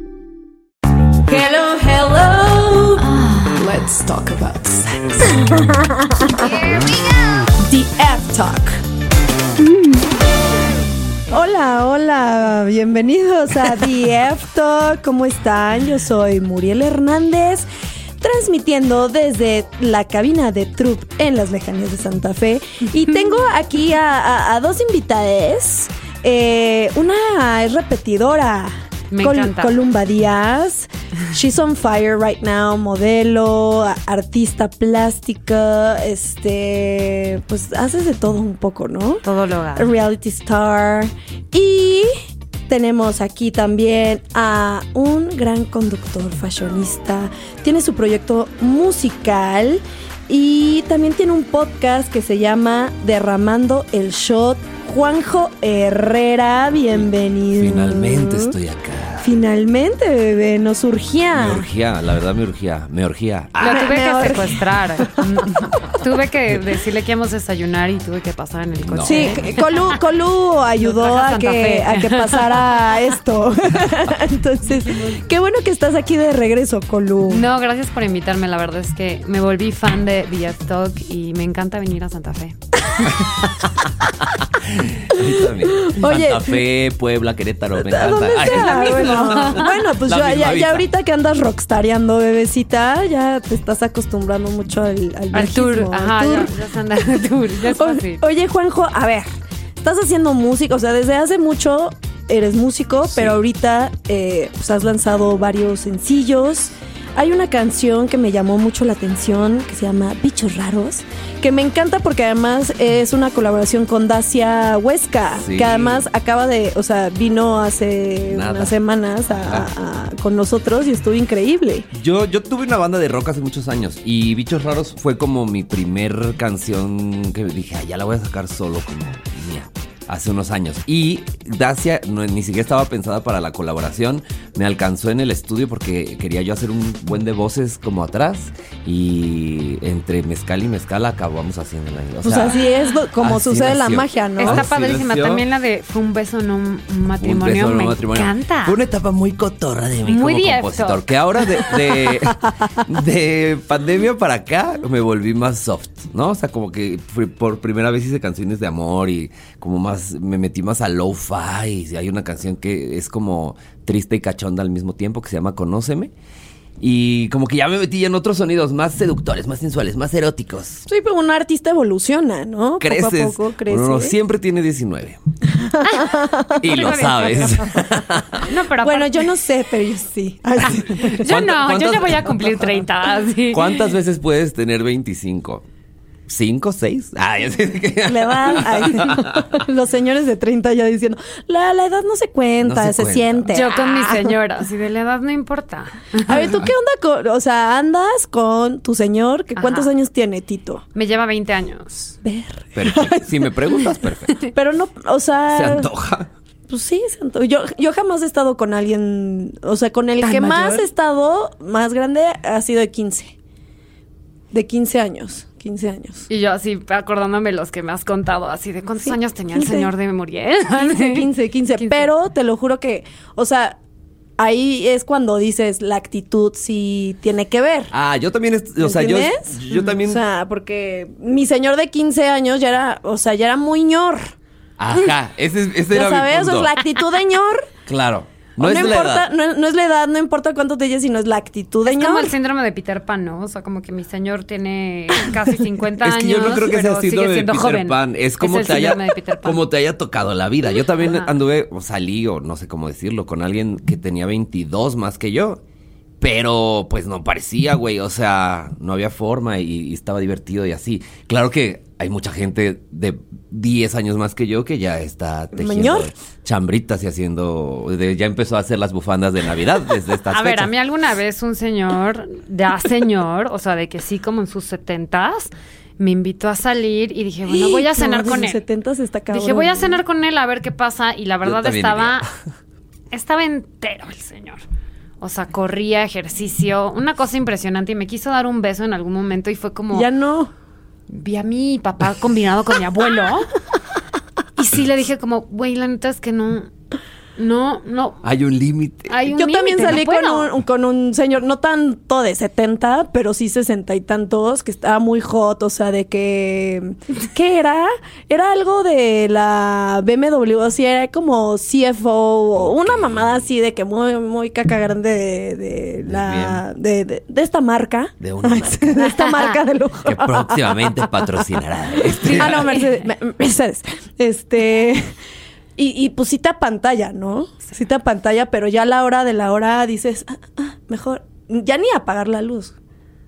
Hello, hello. Let's talk about sex. The F Talk. Mm. Hola, hola, bienvenidos a The F Talk. ¿Cómo están? Yo soy Muriel Hernández, transmitiendo desde la cabina de Troop en las lejanías de Santa Fe. Y tengo aquí a, a- a dos invitades. Eh, una es repetidora. Me encanta. Columba Díaz. She's on fire right now, modelo, a- artista plástica, este, pues haces de todo un poco, ¿no? Todo lo haga. reality star. Y tenemos aquí también a un gran conductor fashionista. Tiene su proyecto musical y también tiene un podcast que se llama Derramando el Shot. Juanjo Herrera, bienvenido. Finalmente estoy acá. Finalmente, bebé, nos surgía. Me urgía, la verdad me urgía, me urgía. Ah, Lo tuve Me que ahorré. secuestrar. Mm, tuve que decirle que íbamos a desayunar y tuve que pasar en el coche. No. Sí, Colu, Colu ayudó traje a a Santa que, Fe. a que pasara esto. Entonces, qué bueno que estás aquí de regreso, Colu. No, gracias por invitarme. La verdad es que me volví fan de The F Talk y me encanta venir a Santa Fe. a mí también. Oye. Santa Fe, Puebla, Querétaro, me ¿A encanta. dónde Ay, sea? Bueno, bueno, pues La ya, misma ya- ya vida. ahorita que andas rockstareando, bebecita, ya te estás acostumbrando mucho al, al, Al tour. viejismo, al Ajá, tour. ya, ya se anda al tour. Ya es O- fácil. Oye, Juanjo, a ver, estás haciendo música, o sea, desde hace mucho eres músico, pero ahorita eh, pues has lanzado varios sencillos. Hay una canción que me llamó mucho la atención que se llama Bichos Raros, que me encanta porque además es una colaboración con Dacia Huesca, Sí. que además acaba de, o sea, vino hace Nada. unas semanas a- a- a- con nosotros y estuvo increíble. Yo, yo tuve una banda de rock hace muchos años y Bichos Raros fue como mi primer canción que dije, "Ay, ya la voy a sacar solo como mía. Hace unos años. Y Dacia no- ni siquiera estaba pensada para la colaboración. Me alcanzó en el estudio porque quería yo hacer un buen de voces como atrás. Y entre mezcal y mezcal acabamos haciéndola. O Pues sea, así es do- como así sucede la nació. magia, ¿no? Está Sí, padrísima. nació. También la de Fue un beso, no un matrimonio. Un beso en me un matrimonio. encanta. Fue una etapa muy cotorra de mí Muy como diestro. compositor. Que ahora de, de, de pandemia para acá me volví más soft, ¿no? O sea, como que fui- por primera vez hice canciones de amor y como más me metí más a lo-fi. Y hay una canción que es como triste y cachonda al mismo tiempo que se llama Conóceme. Y como que ya me metí en otros sonidos más seductores, más sensuales, más eróticos. Sí, pero un artista evoluciona, ¿no? Creces. Poco a poco crece. Uno siempre tiene 19. y lo Tengo sabes. No, pero Bueno, aparte- yo no sé, pero yo sí. Ay, sí. yo ¿Cuánto- no, yo cuántas- ya voy a cumplir 30. así. ¿Cuántas veces puedes tener 25? ¿Cinco? ¿Seis? Ay, así que- Le va- ay, sí. Los señores de 30 ya diciendo, la, la edad no se cuenta, se, No se cuenta". siente. Yo con mi Ah. señora, si de la edad no importa. A ver, ¿tú qué onda con, o sea, andas con tu señor? que Ajá. ¿Cuántos años tiene Tito? Me lleva 20 años. Ver. Perfecto. Si me preguntas, perfecto. Pero no, o sea... Se antoja. Pues sí, se anto- Yo, yo jamás he estado con alguien, o sea, con el ¿Tan que más mayor? he estado, más grande, ha sido de 15. De 15 años, 15 años. Y yo así acordándome los que me has contado, así de cuántos Sí, años tenía 15. el señor de Muriel. 15, 15, 15. Pero te lo juro que, o sea, ahí es cuando dices la actitud sí tiene que ver. Ah, yo también. est- O sea, yo, ¿Entiendes? yo O también. sea, porque mi señor de 15 años ya era, o sea, ya era muy ñor. Ajá. Ese, es- ese Ya era mi sabes, o punto. sea, la actitud de ñor. Claro. No, No, es la importa, edad. No, es- no es la edad, no importa cuánto te lleves, sino es la actitud de Es ñor. como el síndrome de Peter Pan, ¿no? O sea, como que mi señor tiene casi 50 Es años. que yo no creo que sea pero sigue síndrome de siendo Peter joven. Pan. Es como, el te haya, síndrome de Peter Pan. como te haya tocado la vida. Yo también Ajá. anduve, o salí, o no sé cómo decirlo, con alguien que tenía 22 más que yo. Pero pues no parecía, güey. O sea, no había forma y, y estaba divertido y así. Claro que hay mucha gente de 10 años más que yo que ya está tejiendo Mañor. chambritas y haciendo. de- ya empezó a hacer las bufandas de Navidad desde estas A ver, a fechas. mí alguna vez un señor, ya señor, o sea, de que sí, como en sus setentas, me invitó a salir y dije, bueno, voy a cenar No, con desde él. 70 está cabrón. Dije, voy a cenar con él a ver qué pasa. Y la verdad también estaba. Estaba entero el señor. O sea, corría, ejercicio, una cosa impresionante. Y me quiso dar un beso en algún momento y fue como. Ya no. Vi a mi papá combinado con mi abuelo. y sí le dije, como, güey, la neta es que no. No, no. Hay un límite. Hay un Yo también límite, no salí con, puedo. un, con un señor, no tanto de 70, pero sí 60 y tantos, que estaba muy hot, o sea, de que... ¿Qué era? Era algo de la BMW, así era como CFO, o una mamada así de que muy, muy caca grande de, de la... De, de- de esta marca. De una marca. de esta marca de lujo. Que próximamente patrocinará. este. Ah, no, Mercedes. Me- Mercedes. Este. Y, y pues sí te apantalla, ¿no? Sí te apantalla, pero ya a la hora de la hora dices, "Ah, ah, mejor. Ya ni apagar la luz.